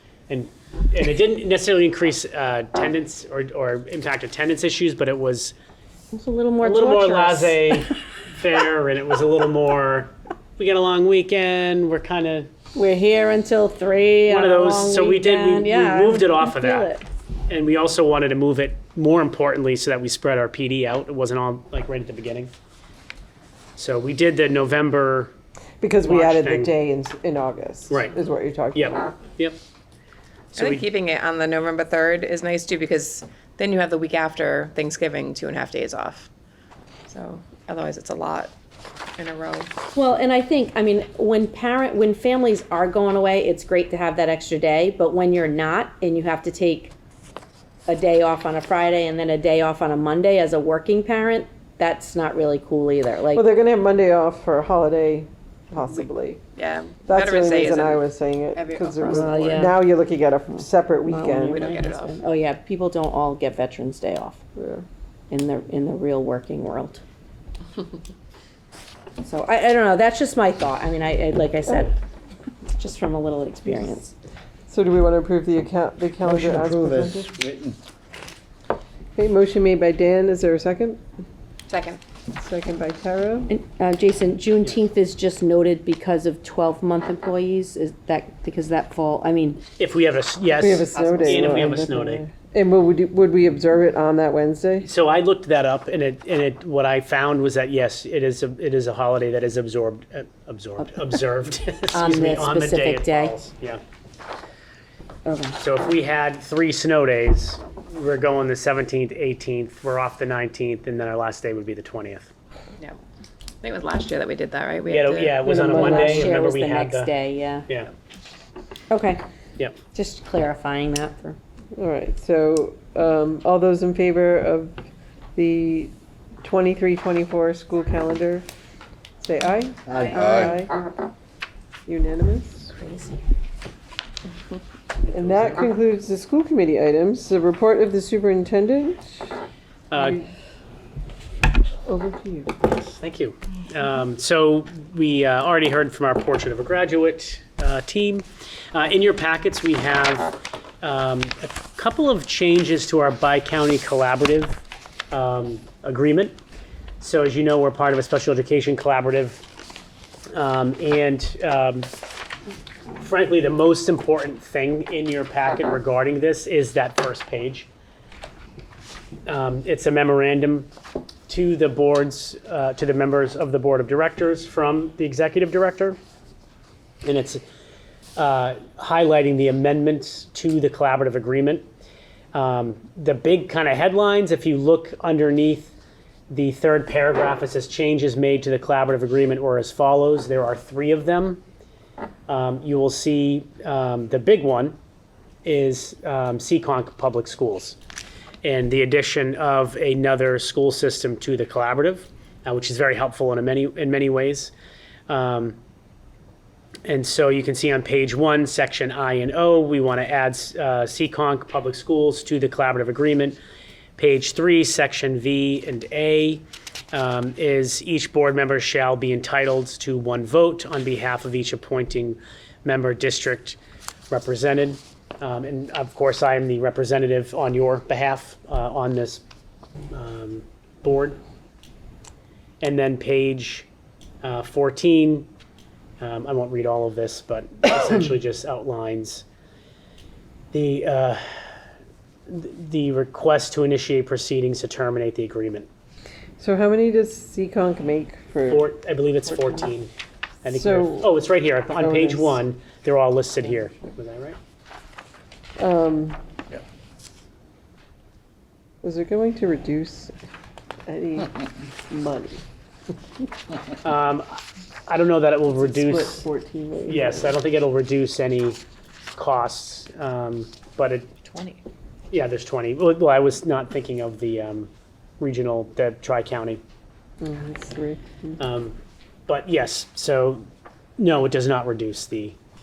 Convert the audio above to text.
And, and it didn't necessarily increase uh, attendance or, or impact attendance issues, but it was It's a little more a little more torturous. laissez faire and it was a little more, we got a long weekend, we're kind of We're here until three. one of on a those. long So we did, we- weekend. we Yeah, moved it I off of feel that. it. And we also wanted to move it, more importantly, so that we spread our PD out. It wasn't all like right at the beginning. So we did the November, Because we March added thing. the day in, in August. Right. Is what you're talking about. yep, yep. I So think we, keeping it on the November 3rd is nice too, because then you have the week after Thanksgiving, two and a half days off. So otherwise, it's a lot in a row. Well, and I think, I mean, when parent, when families are going away, it's great to have that extra day, but when you're not and you have to take a day off on a Friday and then a day off on a Monday as a working parent, that's not really cool either. Like, Well, they're going to have Monday off for a holiday, possibly. Yeah. That's the Veterans only Day reason I isn't- was saying it. every- Because across the Well, board. yeah. now you're looking at a separate We weekend. don't get it off. oh yeah, people don't all get Veterans Day off in the, in the real working world. So I, I don't know, that's just my thought. I mean, I, I, like I said, just from a little experience. So do we want to approve the account, the calendar Motion to as approve presented? is written. Okay, motion made by Dan. Is there a second? Second. Second by Tara. And, uh, Jason, Juneteenth is just noted because of twelve-month employees, is that, because that fall, I mean, if we have a, s- yes. We have a snow day. And if we have a right? snow day. And would, we- would we observe it on that Wednesday? So I looked that up and it, and it, what I found was that, yes, it is, a it is a holiday that is absorbed, uh, absorbed, observed. On excuse me, the on the specific it day. falls. Yeah. okay. So if we had three snow days, we're going the 17th, 18th, we're off the 19th, and then our last day would be the 20th. Yeah. I think it was last year that we did that, right? We Yeah, to- yeah, it was on a Remember Monday, Last year remember was we the had next the. day, yeah. Yeah, Okay, yep. just clarifying that for, All right, so, um, all those in favor of the twenty-three, twenty-four school calendar, say aye. Aye. Unanimous? And that concludes the school committee items. The report of the superintendent, Uh, over to you. Thank you. Um, So we uh, already heard from our Portrait of a Graduate uh, team. Uh, In your packets, we have um, a couple of changes to our bi-county collaborative um, agreement. So as you know, we're part of a special education collaborative. Um, And um, frankly, the most important thing in your packet regarding this is that first page. Um, It's a memorandum to the boards, uh, to the members of the Board of Directors from the Executive Director. And it's uh, highlighting the amendments to the collaborative agreement. Um, The big kind of headlines, if you look underneath the third paragraph, it says changes made to the collaborative agreement were as follows. There are three of them. Um, You will see um, the big one is um, Seekonk Public Schools and the addition of another school system to the collaborative, uh, which is very helpful in a many in many ways. Um, and so you can see on page one, section I and O, we want to add uh, Seekonk Public Schools to the collaborative agreement. Page three, section V and A, um, is each board member shall be entitled to one vote on behalf of each appointing member district represented. Um, and of course, I am the representative on your behalf uh, on this um, board. And then page uh, 14, um, I won't read all of this, but essentially just outlines the, uh, th- the request to initiate proceedings to terminate the agreement. So how many does Seekonk make for? Four, I believe it's 14. I think So- we're- oh, it's right here. On Oh, it page is. one, they're all listed here. Was I right? Um, is it going to reduce any money? Um, I don't know that it will Split reduce. fourteen million. Yes, I don't think it'll reduce any costs, um, but it, 20. yeah, there's 20. Well, well, I was not thinking of the um, regional, the tri-county. Mm, that's three. Um, But yes, so, no, it does not reduce the,